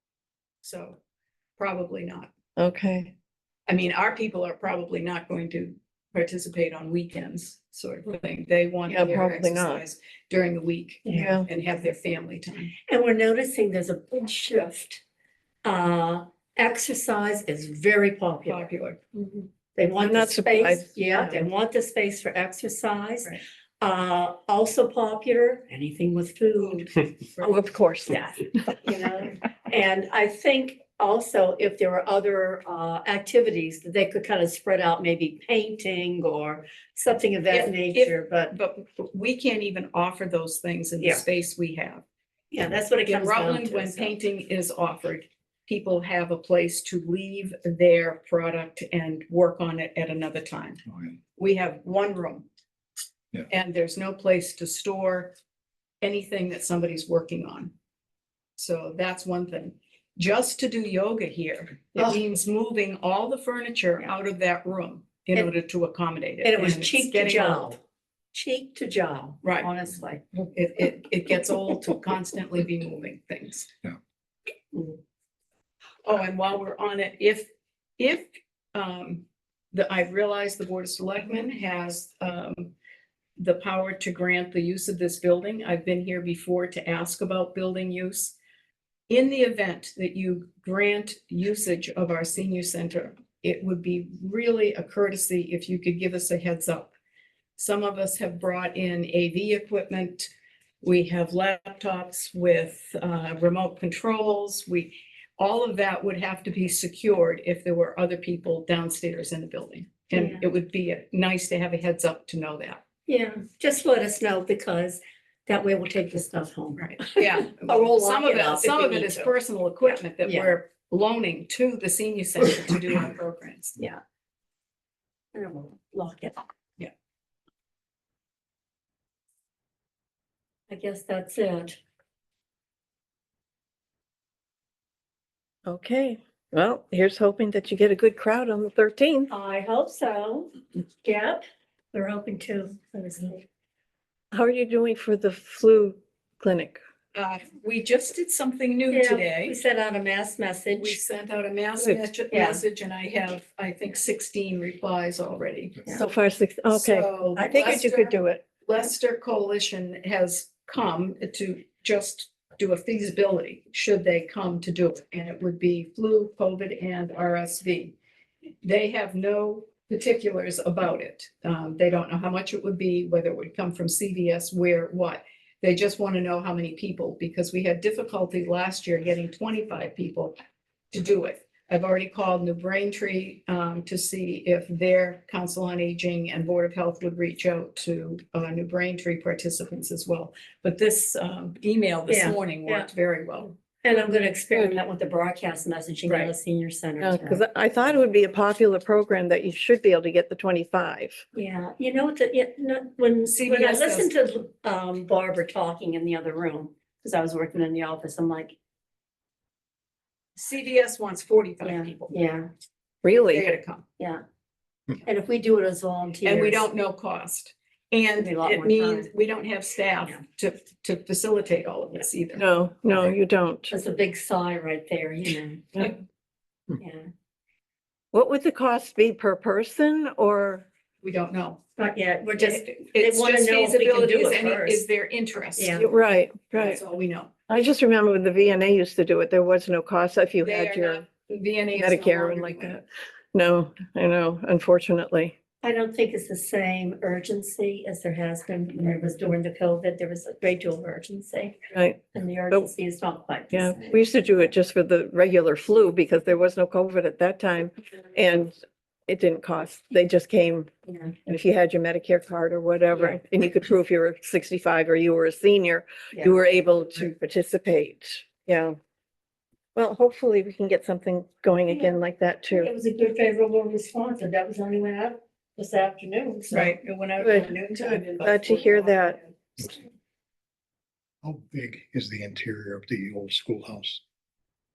So probably not. Okay, I mean, our people are probably not going to participate on weekends sort of thing. They want Yeah, their probably not. exercise during the week yeah, and have their family time. And we're noticing there's a big shift. Uh, exercise is very popular. Popular. Mm-hmm. They want I'm the not space, surprised, yeah, yeah. they want the space for exercise. Right. Uh, also popular, anything with food, Oh, of course. yeah, you know? And I think also if there were other, uh, activities that they could kind of spread out, maybe painting or something If- of that if- nature, but But we can't even offer those things in the Yeah. space we have. yeah, that's what it In comes down Rutland, to. when so. painting is offered, people have a place to leave their product and work on it at another time. We have one room. Yeah. And there's no place to store anything that somebody's working on. So that's one thing. Just to do yoga here, it Oh. means moving all the furniture out of that room in And- order to accommodate it. And it was it's cheek to getting jowl, old. cheek to jowl, Right. honestly. It, it, it gets old to constantly be moving things. Oh, and while we're on it, if, if, um, the, I realize the Board of Selectmen has, um, the power to grant the use of this building. I've been here before to ask about building use. In the event that you grant usage of our senior center, it would be really a courtesy if you could give us a heads up. Some of us have brought in AV equipment. We have laptops with, uh, remote controls. We, all of that would have to be secured if there were other people downstairs in the building. Yeah. And it would be nice to have a heads up to know that. Yeah, just let us know because that way we'll take the stuff home. Right, yeah. Or we'll Some lock of it up it, if some we of it need is to. personal equipment that Yeah. we're loaning to the senior center to do our programs. Yeah. And then we'll lock it. up. Yeah. I guess that's it. Okay, well, here's hoping that you get a good crowd on the thirteenth. I hope so. Yep, we're open to. How are you doing for the flu clinic? Uh, we just did something new Yeah, We today. sent out a mass We message. sent out a mass Good. mes- Yeah. message and I have, I think, sixteen replies already. Yeah. So far, six, okay. So I figured you could Lester- do it. Leicester Coalition has come to just do a feasibility, should they come to do it, and it would be flu, COVID, and RSV. They have no particulars about it. Um, they don't know how much it would be, whether it would come from CVS, where, what. They just want to know how many people, because we had difficulty last year getting twenty-five people to do it. I've already called New Braintree um, to see if their Council on Aging and Board of Health would reach out to uh, New Braintree participants as well. But this um, email this Yeah, morning worked very well. And I'm gonna experiment with the broadcast messaging at Right. Oh, the senior center. too. Because I thought it would be a popular program that you should be able to get the twenty-five. Yeah, you know, that, yeah, no, when, when I CBS does- listened to um Barbara talking in the other room, because I was working in the office, I'm like, CVS wants forty-five yeah, people. yeah, They're Really? gonna come, yeah. And if we do it as volunteers. and we don't know cost. And Be a lot it more means time. we don't have staff Yeah. to, to facilitate all of this either. No, no, you don't. That's a big sigh right there, you know? Yeah, What would the cost be per person or? We don't know. not yet, we're just, It- they It's wanna just know if we can do feasibility, is it any, is first. there interest? Yeah. Right, right. That's all we know. I just remember when the VNA used to do it, there was no cost if you They had are your not- VNA is no Medicare longer and like doing it. that. No, I know, unfortunately. I don't think it's the same urgency as there has been, when it was during the COVID, there was a great deal of urgency. Right, And the urgency is not quite. the yeah. same. We used to do it just for the regular flu because there was no COVID at that time and it didn't cost. They just came Yeah. and if you had your Medicare card or Yeah. whatever, and you could prove you were sixty-five or you were a senior, Yeah. you were able to participate. Yeah. Well, hopefully we can get something going Yeah. again like that It too. was a good favorable response, and that was the only way out this afternoon, so. Right, it went out Good, at noon time. and about Glad to hear 4:00. that. How big is the interior of the old schoolhouse?